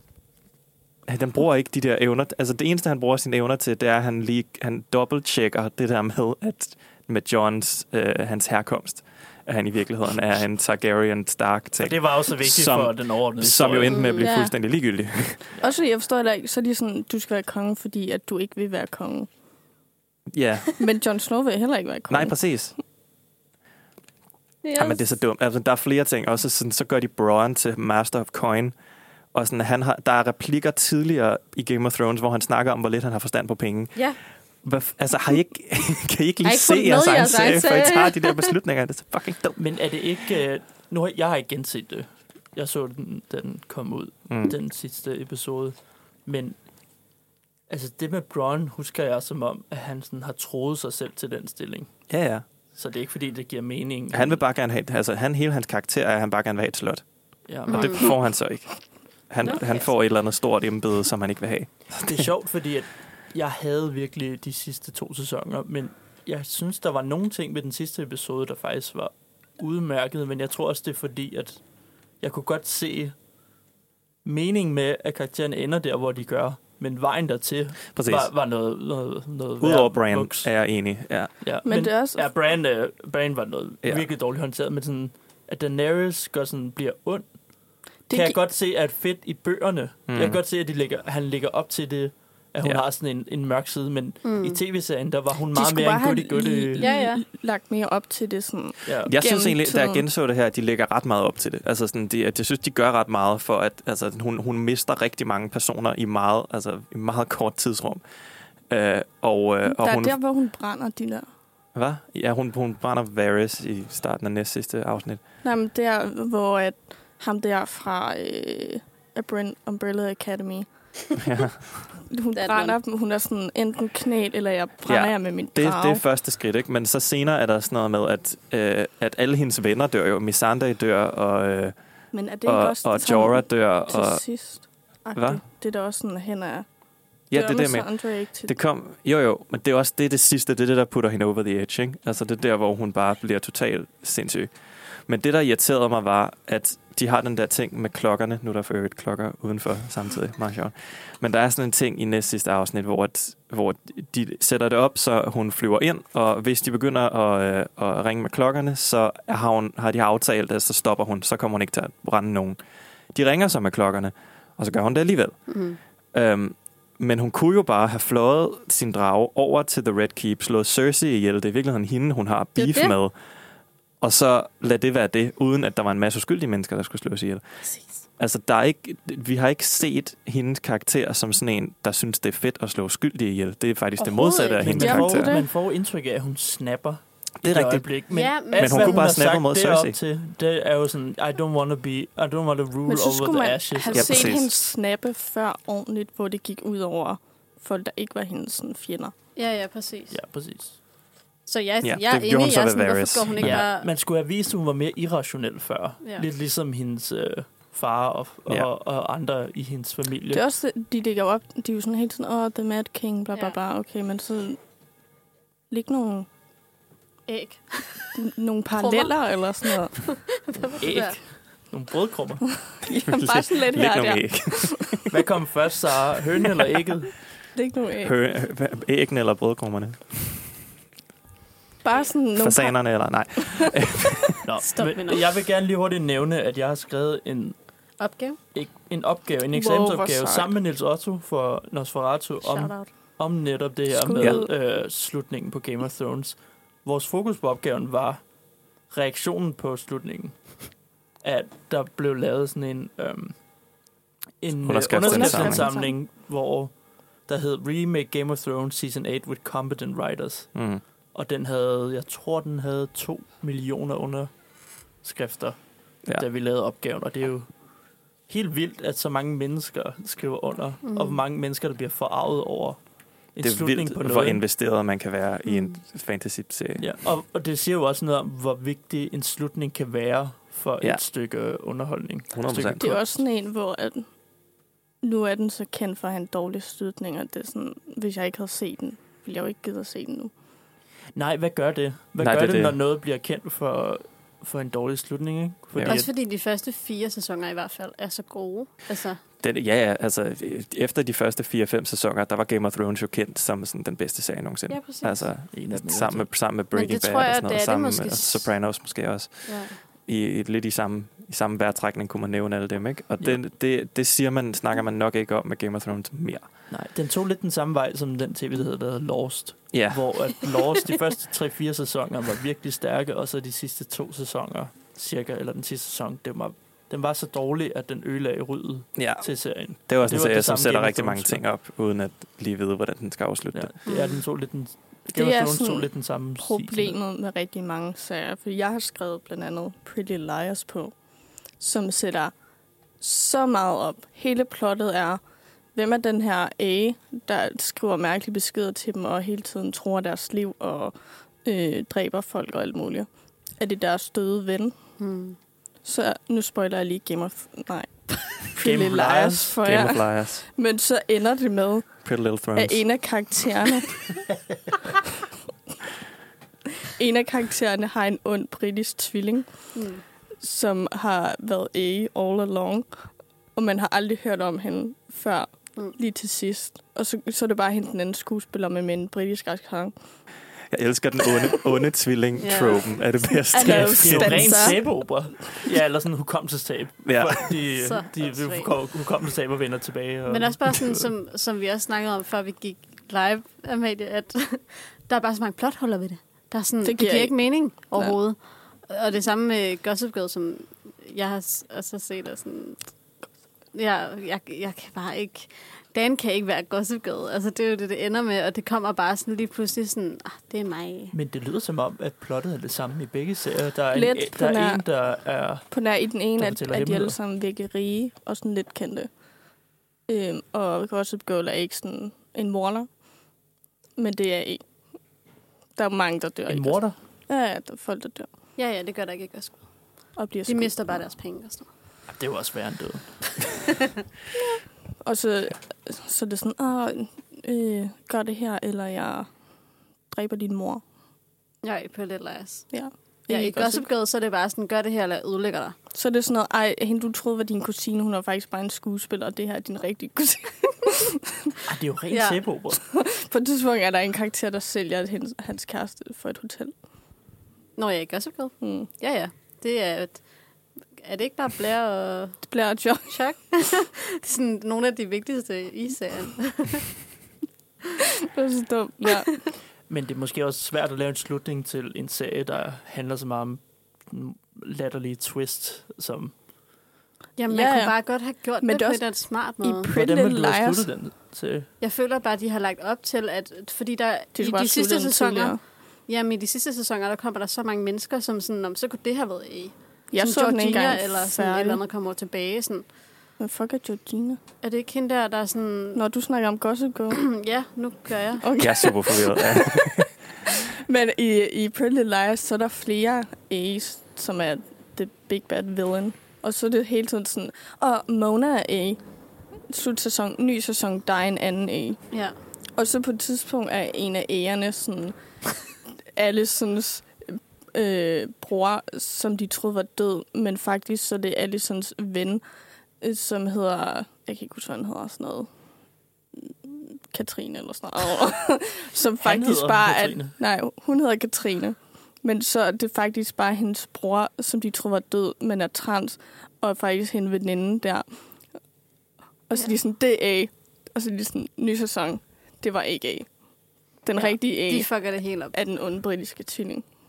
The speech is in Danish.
Han bruger ikke de der evner. Altså det eneste, han bruger sine evner til, det er, at han, lige, han dobbelt-checker det der med, at med Johns, øh, hans herkomst, at han i virkeligheden er en Targaryen Og Stark-ting, det var også vigtigt Som- som, for den overordnede som jo historie. endte med at blive Mm, ja. ja. fuldstændig ligegyldig. Og så jeg forstår heller ikke, så er de sådan, du skal være konge, fordi at du ikke vil være konge. ja, Men Jon Snow vil heller ikke være konge. nej, præcis. Jamen, det er så dumt. Altså, der er flere ting. Også sådan, så gør de Bronn til Master of Coin. Og sådan, han har, der er replikker tidligere i Game of Thrones, hvor han snakker om, hvor lidt han har forstand på penge. Ja, Hvad, f- altså, har I ikke, kan I ikke Har lige I ikke se fulgt med jeres i egen jeres serie, egen for I serie? tager de der beslutninger? Det er så fucking dumt. Men er det ikke... øh, Nu har jeg har ikke genset det. Jeg så den, da den kom ud, Mm. den sidste episode. Men altså det med Bron husker jeg som om, at han sådan har troet sig selv til den stilling. Ja, ja. Så det er ikke fordi, det giver mening. Han vil bare gerne have, altså han, hele hans karakter er, at han bare gerne vil have et slot. Ja, Og men det får han så ikke. Han, Mm. Nå, han ja. får et eller andet stort embede, som han ikke vil have. Det er sjovt, fordi at jeg havde virkelig de sidste to sæsoner, men jeg synes, der var nogle ting med den sidste episode, der faktisk var udmærket, men jeg tror også, det er fordi, at jeg kunne godt se mening med, at karaktererne ender der, hvor de gør, men vejen dertil Præcis. var, var noget, noget, noget værre Udover Brand vuks. er jeg enig. Ja. Ja, Men, men det er også... ja, Brand, uh, Brand var noget Ja. ja. virkelig dårligt håndteret, men sådan, at Daenerys gør sådan, bliver ond, det det kan jeg gi- godt se, at fedt i bøgerne, Mm. mm. jeg kan godt se, at de ligger, han ligger op til det, at hun Ja. ja. har sådan en, en mørk side, men Mm. mm. i tv-serien, der var hun de meget skulle mere bare en have goody goody. lige- Ja, ja. lagt mere op til det sådan... Ja. Jeg synes Gennem egentlig, da jeg tiden. genså det her, at de lægger ret meget op til det. Altså sådan, de, at jeg synes, de gør ret meget for, at altså, hun, hun mister rigtig mange personer i meget, altså, i meget kort tidsrum. Øh, og, øh, og der hun, er der, hvor hun brænder de der... Hvad? Ja, hun, hun brænder Varys i starten af næst sidste afsnit. Nej, men der, hvor at ham der fra øh, Abrin Umbrella Academy, ja. hun That brænder one. dem. Hun er sådan, enten knæl, eller jeg brænder Ja, jer med min det, drage. det er første skridt, ikke? Men så senere er der sådan noget med, at, øh, at alle hendes venner dør jo. Missandei dør, og, øh, Men er det ikke og, også og det samme Jorah dør. til Og, sidst? Hvad? Hvad? Det er da også sådan, at hen er... ja, det er det, med. med. Andre ikke til Det kom, jo jo, men det er også det, er det sidste, det er det, der putter hende over the edge, ikke? Altså det er der, hvor hun bare bliver totalt sindssyg. Men det, der irriterede mig, var, at de har den der ting med klokkerne. Nu er der for øvrigt klokker udenfor samtidig. Meget sjovt. Men der er sådan en ting i næst sidste afsnit, hvor, at- hvor de sætter det op, så hun flyver ind, og hvis de begynder at, øh, at ringe med klokkerne, så har, hun, har de aftalt, at så stopper hun, så kommer hun ikke til at brænde nogen. De ringer så med klokkerne, og så gør hun det alligevel. Mm. Øhm, men hun kunne jo bare have fløjet sin drage over til The Red Keep, slået Cersei ihjel. Det er i virkeligheden hende, hun har Det er beef det. med. Og så lad det være det, uden at der var en masse uskyldige mennesker, der skulle slås ihjel. Præcis. Altså, der er ikke, vi har ikke set hendes karakter som sådan en, der synes, det er fedt at slå uskyldige ihjel. Det er faktisk det Overhovedet modsatte af ikke. hendes Det man, er karakter. får, det. man får indtryk af, at hun snapper. Det i er rigtigt. Øjeblik. Men, ja, men, alt, Men hun hvad kunne bare har snappe sagt mod derop Cersei. Til, det er jo sådan, I don't want to be, I don't want to rule Men så over skulle the man ashes. have Ja, set præcis. hende snappe før ordentligt, hvor det gik ud over folk, der ikke var hendes sådan, fjender. ja, ja, præcis. Ja. Ja, præcis. Så jeg, Ja, ja, jeg er det gjorde enig, hun jeg så er ved sådan, Varys. hvorfor går hun ikke ja, ja. bare... man skulle have vist, at hun var mere irrationel før. Ja. Ja. Lidt ligesom hendes øh, far og, og, Ja. ja. og, andre i hendes familie. Det er også, det, de ligger jo op, de er jo sådan hele tiden, åh, oh, The Mad King, bla bla Ja. bla, okay, men så ligge nogle, Æg. nogle paralleller eller sådan noget. æg. Nogle brødkrummer. Jamen, bare sådan lidt Læg her og der. nogle æg. Hvad kom først, Sara? Hønen eller ægget? Det er ikke nogle æg. Hø- hø- æggene eller brødkrummerne. Bare sådan nogle par- Fasanerne eller nej. Nå, Stop med men noget. jeg vil gerne lige hurtigt nævne, at jeg har skrevet en, Opgave. en opgave, en Wow, hvor eksamensopgave, sejt. sammen med Nils Otto for Nosferatu om Shout out. om netop det her Skud. med øh, slutningen på Game of Thrones. Vores fokus på opgaven var reaktionen på slutningen. At der blev lavet sådan en, øhm, en øh, Underskriftsindsamling. underskriftsindsamling, hvor der hed Remake Game of Thrones Season 8 with Competent Writers. Mm. Og den havde, jeg tror den havde 2 millioner underskrifter, Ja. ja. da vi lavede opgaven. Og det er jo helt vildt, at så mange mennesker skriver under, Mhm. mm. og hvor mange mennesker, der bliver forarvet over en Det er slutning vildt, på hvor noget. investeret man kan være i en Mm. fantasy-serie. ja, og, og det siger jo også noget om, hvor vigtig en slutning kan være for ja. Ja. et stykke underholdning. 100%. Et stykke Det er kunst. også sådan en, hvor at nu er den så kendt for at have en dårlig slutning, og det er sådan, hvis jeg ikke havde set den, ville jeg jo ikke gide at se den nu. Nej, hvad gør det? Hvad Nej, Nej, gør det er det, det, det. når noget bliver kendt for, for en dårlig slutning? Ikke? Fordi Ja. Også at, fordi de første fire sæsoner i hvert fald er så gode. Altså, Den, ja, ja, altså efter de første 4-5 sæsoner, der var Game of Thrones jo kendt som sådan, den bedste serie nogensinde. ja, præcis. altså, en af dem, sammen med, sammen med Men det Breaking Bad tror jeg, og sådan noget, det er det sammen måske med og s- Sopranos måske også. Ja. I, i, lidt i samme, i samme vejrtrækning kunne man nævne alle dem, ikke? Og Ja. det, det, det siger man, snakker man nok ikke om med Game of Thrones mere. Nej, den tog lidt den samme vej som den tv, der hedder- der hedder Lost. Ja, Hvor at Lost de første 3-4 sæsoner var virkelig stærke, og så de sidste to sæsoner cirka, eller den sidste sæson, den var, den var så dårlig, at den ødelagde ryddet ja. til serien. det var det også en var serie, det som samme sætter Game of rigtig mange Thrones, ting op, uden at lige vide, hvordan den skal afslutte Ja, det. det er den tog lidt den, Game of er Thrones tog sådan lidt den samme stil. Problemet med rigtig mange serier, for jeg har skrevet blandt andet Pretty Liars på, som sætter så meget op. Hele plottet er, hvem er den her A, der skriver mærkelige beskeder til dem, og hele tiden tror deres liv og øh, dræber folk og alt muligt. Er det deres døde ven? Hmm. Så nu spoiler jeg lige Game of... Nej. Pretty Game of Liars Liars. for Game jer. of Liars, Men så ender det med, Pretty Little Thrones. at en af karaktererne... en af karaktererne har en ond britisk tvilling, Hmm. som har været A all along, og man har aldrig hørt om hende før Mm. lige til sidst. Og så, så er det bare hende den anden skuespiller med, med en britisk accent. Jeg elsker den onde, onde tvilling-tropen af det bedste. I know, Det er jo rent Spencer. sæbeopera. Ja, eller sådan hukommelsestab. Ja. Folk, De, Så de, de åndssvagt. hukommelsestab og vender tilbage. Og, Men også bare sådan, som, som vi også snakkede om, før vi gik live, Amalie, at der er bare så mange plothuller ved det. Der er sådan, Det det giver, giver det giver ikke- ikke mening overhovedet. Og det samme med Gossip Girl, som jeg har s- også har set, og sådan, jeg, jeg, jeg kan bare ikke, Dan kan ikke være Gossip Girl. Altså, det er jo det, det ender med, og det kommer bare sådan lige pludselig sådan, ah, det er mig. Men det lyder som om, at plottet er det samme i begge serier. Der er, en, Lidt på der, er nær- en, der er... På nær i den ene, Der at, fortæller at de alle hemmeligheder. sammen virkelig rige og sådan lidt kendte. Øhm, og Gossip Girl er ikke sådan en morder. Men det er ikke. Der er mange, der dør. i En Gossip- morder. Ja, ja, der er folk, der dør Ja, ja, det gør der ikke i Gossip Girl. og bliver De skudt. mister bare deres penge og sådan noget. Det er jo også værre end død. Og så, så er det sådan, Åh, øh, gør det her, eller jeg dræber din mor. Jeg er i parallellejs. Ja. Ja, i Ikke Gossip Girl, så er det bare sådan, gør det her, eller jeg ødelægger dig. Så er det sådan noget, ej, hende du troede var din kusine, hun er faktisk bare en skuespiller, og det her er din rigtige kusine. Ej, det er jo rent Ja. ja. sæbeopera. På et tidspunkt er der en karakter, der sælger hans, hans kæreste for et hotel. Nå, jeg er i Gossip Girl. Mm. Ja, ja. Det er et, er det ikke bare Blair og Det bliver et job. Chuck? det er sådan nogle af de vigtigste i serien. Det er så dumt. Ja. Men det er måske også svært at lave en slutning til en serie, der handler så meget om den latterlige twist, som... Jamen, Ja, man ja. kunne bare godt have gjort Men Men det, det er det på en smart måde. I Pretty Hvordan ville Little du have Liars. sluttet den serie? Jeg føler bare, at de har lagt op til, at fordi der De de i skulle bare de have sluttet sidste den sæsoner, tidligere. jamen, i de sidste sæsoner, der kommer der så mange mennesker, som sådan, om, så kunne det have været i. Jeg Som så den ikke Georgina engang eller sådan et færdig. eller andet kommer tilbage. Sådan. Men fuck er Georgina? Er det ikke hende der, der er sådan, Når du snakker om Gossip Girl. ja, nu gør jeg. Okay. Jeg er super forvirret. Ja. Men i, i Pretty Little Liars, så er der flere A's, som er the big bad villain. Og så er det hele tiden sådan, og Mona er A. Slut sæson, ny sæson, der er en anden A. Ja. Og så på et tidspunkt er en af A'erne sådan, Allisons øh, bror, som de troede var død, men faktisk så er det Allisons ven, øh, som hedder, jeg kan ikke huske, hvad han hedder, sådan noget, mm, Katrine eller sådan noget, som faktisk hedder bare er, Katrine. nej, hun hedder Katrine, men så er det faktisk bare hendes bror, som de troede var død, men er trans, og er faktisk hende veninde der. Og så ja. Ja. de er sådan, det er A. Og så er de sådan, ny sæson, det var ikke A. Den ja, Ja, rigtige A De fucker det helt op. af den onde britiske tvilling,